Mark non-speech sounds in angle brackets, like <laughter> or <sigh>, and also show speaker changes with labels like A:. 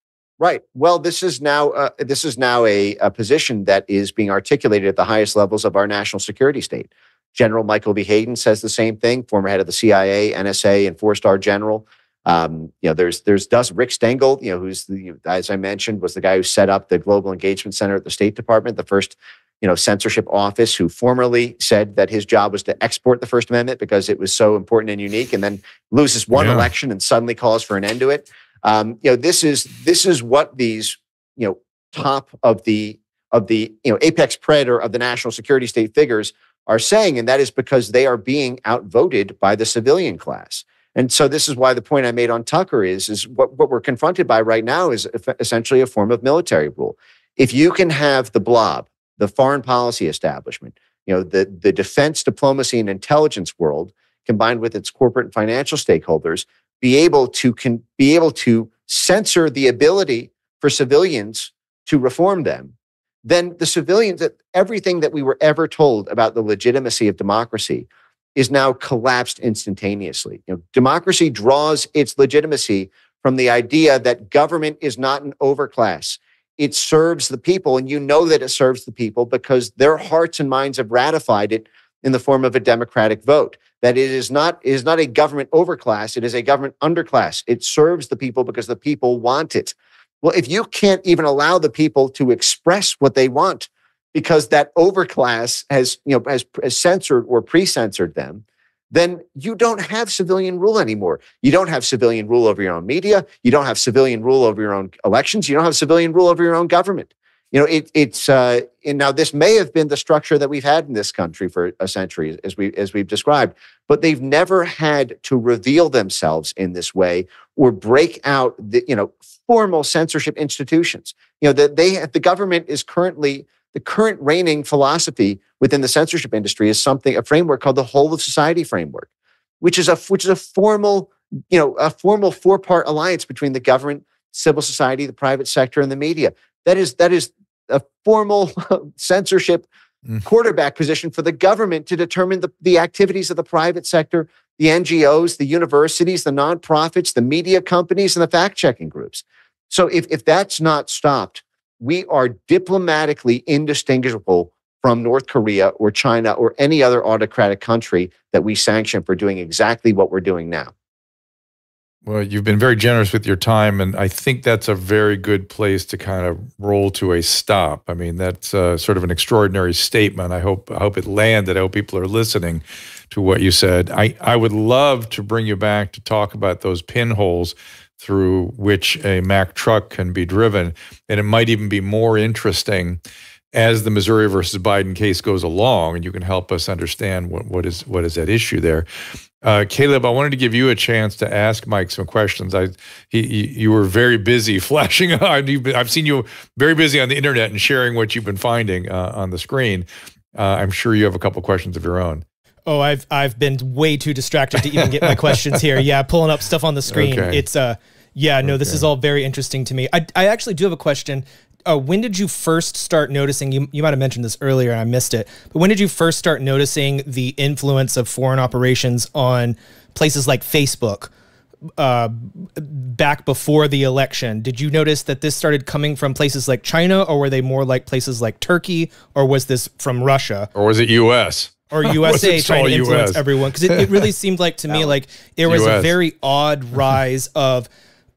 A: Right. Well, this is now uh, this is now a, a, position that is being articulated at the highest levels of our national security state. General Michael V. Hayden says the same thing. Former head of the CIA, NSA, and four-star general. Um, you know, there's there's does Rick Stengel, you know, who's the as I mentioned was the guy who set up the Global Engagement Center at the State Department, the first you know, censorship office who formerly said that his job was to export the First Amendment because it was so important and unique, and then loses one yeah. election and suddenly calls for an end to it. Um, you know, this is this is what these you know top of the of the you know apex predator of the national security state figures are saying, and that is because they are being outvoted by the civilian class. And so this is why the point I made on Tucker is is what, what we're confronted by right now is essentially a form of military rule. If you can have the blob the foreign policy establishment, you know, the, the defense, diplomacy, and intelligence world, combined with its corporate and financial stakeholders, be able to can be able to censor the ability for civilians to reform them, then the civilians, everything that we were ever told about the legitimacy of democracy is now collapsed instantaneously. You know, democracy draws its legitimacy from the idea that government is not an overclass it serves the people. And you know that it serves the people because their hearts and minds have ratified it in the form of a democratic vote. That it is not it is not a government overclass; it is a government underclass. It serves the people because the people want it. Well, if you can't even allow the people to express what they want because that overclass has you know has, has censored or pre-censored them, then you don't have civilian rule anymore. You don't have civilian rule over your own media. You don't have civilian rule over your own elections. You don't have civilian rule over your own government you know, it, it's uh, and now this may have been the structure that we've had in this country for a century, as we as we've described, but they've never had to reveal themselves in this way or break out the you know formal censorship institutions. You know that they the government is currently the current reigning philosophy within the censorship industry is something a framework called the whole of society framework, which is a which is a formal you know a formal four part alliance between the government, civil society, the private sector, and the media. That is that is a formal <laughs> censorship mm. quarterback position for the government to determine the, the activities of the private sector, the NGOs, the universities, the nonprofits, the media companies, and the fact checking groups. So if, if that's not stopped, we are diplomatically indistinguishable from North Korea or China or any other autocratic country that we sanction for doing exactly what we're doing now.
B: Well, you've been very generous with your time, and I think that's a very good place to kind of roll to a stop. I mean, that's uh, sort of an extraordinary statement. I hope I hope it landed. I hope people are listening to what you said. I, I would love to bring you back to talk about those pinholes through which a Mack truck can be driven, and it might even be more interesting as the Missouri versus Biden case goes along, and you can help us understand what, what is what is at issue there. Uh, Caleb, I wanted to give you a chance to ask Mike some questions. I he, you were very busy <laughs> flashing. I've seen you very busy on the internet and sharing what you've been finding uh, on the screen. Uh, I'm sure you have a couple questions of your own.
C: Oh, I've I've been way too distracted to even get my questions here. Yeah, pulling up stuff on the screen. Okay. It's uh yeah, no, okay. this is all very interesting to me. I I actually do have a question uh, when did you first start noticing? You, you might have mentioned this earlier and I missed it, but when did you first start noticing the influence of foreign operations on places like Facebook? Uh, back before the election, did you notice that this started coming from places like China, or were they more like places like Turkey, or was this from Russia,
B: or was it U.S.
C: or <laughs> USA trying to influence US? everyone? Because it, it, really seemed like to me <laughs> like there was US. a very odd rise of